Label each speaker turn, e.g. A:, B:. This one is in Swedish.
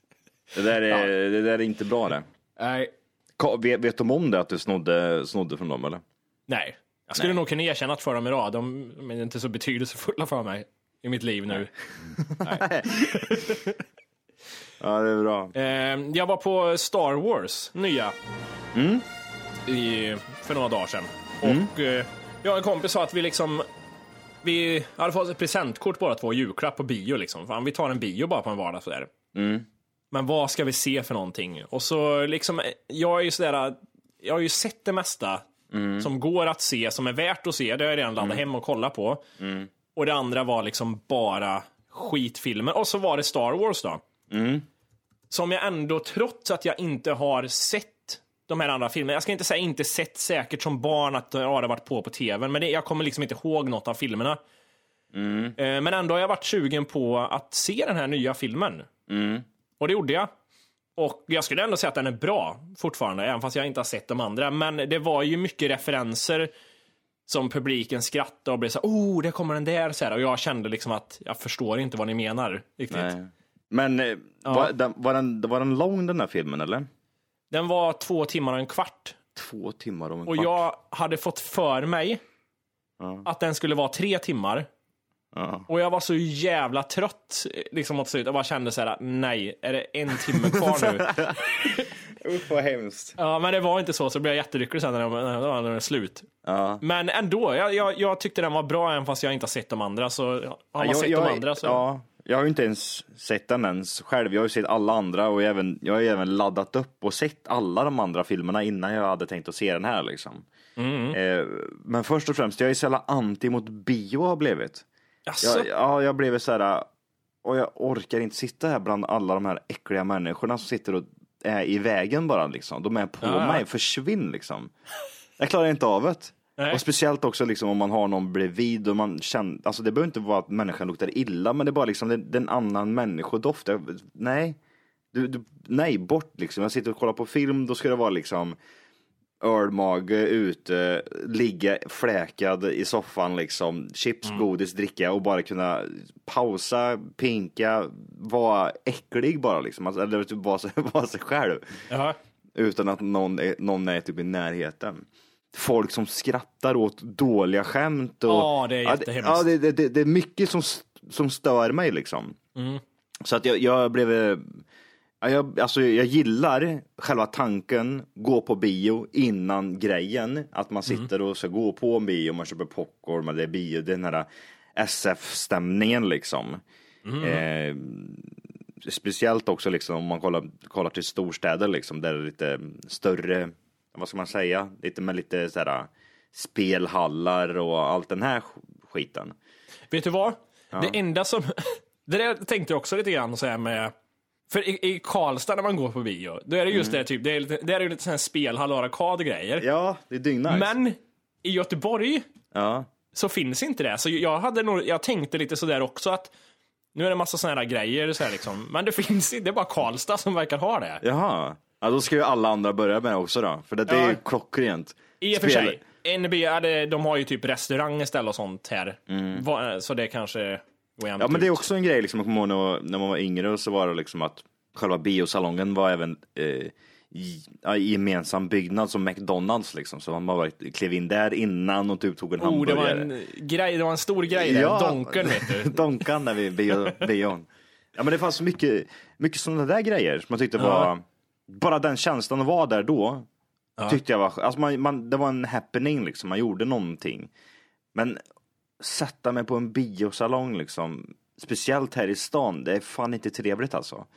A: Det, där är, det där är inte bra det.
B: Nej.
A: Ka- Vet, vet de om det att du snodde, snodde från dem eller?
B: Nej. Jag skulle nog kunna erkänna att för dem idag, de, de är inte så betydelsefulla för mig i mitt liv nu.
A: Ja det är bra.
B: Eh, jag var på Star Wars, nya. I, för några dagar sedan. Och eh, jag och en kompis sa att vi liksom... Vi hade fått ett presentkort båda två, julklapp på bio liksom. Fan, vi tar en bio bara på en vardag sådär. Men vad ska vi se för någonting? Och så liksom, eh, jag är ju sådär... Jag har ju sett det mesta som går att se, som är värt att se. Det har jag redan laddat hem och kollat på. Och det andra var liksom bara skitfilmer. Och så var det Star Wars då som jag ändå, trots att jag inte har sett de här andra filmerna, jag ska inte säga inte sett säkert som barn att ja, det har varit på på tvn, men det, jag kommer liksom inte ihåg något av filmerna. Eh, Men ändå har jag varit sugen på att se den här nya filmen. Och det gjorde jag. Och jag skulle ändå säga att den är bra fortfarande, även fast jag inte har sett de andra. Men det var ju mycket referenser som publiken skrattade och blev så här, oh, där kommer den där. Så här, och jag kände liksom att jag förstår inte vad ni menar riktigt.
A: Nej. Men eh, var, den, var, den, var den lång den här filmen eller?
B: Den var två timmar och en kvart.
A: Två timmar om en
B: Och
A: kvart.
B: jag hade fått för mig att den skulle vara tre timmar.
A: Ja.
B: Och jag var så jävla trött liksom mot slutet. Jag bara kände så här, nej, är det en timme kvar nu?
A: Uff vad hemskt.
B: ja, men det var inte så, så blev jag jättelycklig sen när den när den var slut.
A: Ja.
B: Men ändå, jag, jag, jag tyckte den var bra även fast jag inte har sett de andra. Så har man sett de andra så...
A: Ja, jag har ju inte ens sett den ens själv. Jag har ju sett alla andra och jag, har även, jag har ju även laddat upp och sett alla de andra filmerna innan jag hade tänkt att se den här liksom.
B: Mm.
A: Eh, men först och främst, jag är ju så jävla anti mot bio har blivit.
B: Jaså?
A: Jag, ja, jag blev så här. Och jag orkar inte sitta här bland alla de här äckliga människorna som sitter och är i vägen bara liksom. De är på
B: Ja, ja.
A: mig, försvinn liksom. Jag klarar inte av det.
B: Nej.
A: Och speciellt också liksom om man har någon bredvid och man känner, alltså det behöver inte vara att människan luktar illa, men det är bara liksom den, den annan människodoft. Jag- Nej, du, du, nej, bort liksom. Jag sitter och kollar på film, då ska det vara liksom ölmage ute, ligga fläkad i soffan liksom, chips, godis, dricka och bara kunna pausa, pinka, vara äcklig bara liksom. Alltså, eller typ vara, sig- vara sig själv.
B: Jaha.
A: Utan att någon är, någon är typ i närheten. Folk som skrattar åt dåliga skämt. Och,
B: Ja, det är jättehemskt.
A: Ja, det, det, det, det är mycket som, s- som stör mig liksom.
B: Mm.
A: Så att jag, jag blev... eh, ja, Jag, alltså, jag gillar själva tanken, gå på bio innan grejen. Att man
B: Mm.
A: sitter och ska gå på en bio, man köper popcorn, man det är bio, det är den här SF-stämningen liksom.
B: Mm.
A: Eh, speciellt också liksom om man kollar, kollar till storstäder liksom där det är lite större, vad ska man säga, lite med lite så här spelhallar och allt den här sk- skiten.
B: Vet du vad? Det enda som... Det där tänkte jag också lite grann så här med... För i, i Karlstad när man går på bio, då är det just det typ, det är, lite, det är ju lite sån här spelhall och arkad och grejer.
A: Mm. Ja, det är dyngnice.
B: Men i Göteborg
A: Ja.
B: så finns inte det. Så jag, hade nog, jag tänkte lite sådär också att nu är det massa såna här grejer, så här liksom. men det finns inte. Det är bara Karlstad som verkar ha det.
A: Jaha. Ja, då ska ju alla andra börja med det också då. För det, det är
B: Ja.
A: ju klockrent.
B: I och för
A: Spel-
B: sig. NB, ja, det- de har ju typ restaurang istället och sånt här. Va- Så det kanske går jämnt
A: Mm. Ja, men det är
B: ut.
A: också en grej, liksom, jag kommer ihåg när jag var- när man var yngre så var det liksom att själva biosalongen var även eh, i- ja, i gemensam byggnad som McDonalds liksom. Så man bara klev in där innan och typ tog en
B: Oh, det var
A: hamburgare.
B: en, grej, det var en stor grej där, donken vet du.
A: donkan där vid bio, bion. Ja men det fanns så mycket, mycket sådana där grejer som man tyckte var, bara den känslan att vara där då, tyckte jag var, alltså man, man, det var en happening liksom, man gjorde någonting. Men sätta mig på en biosalong liksom, speciellt här i stan, det är fan inte trevligt alltså.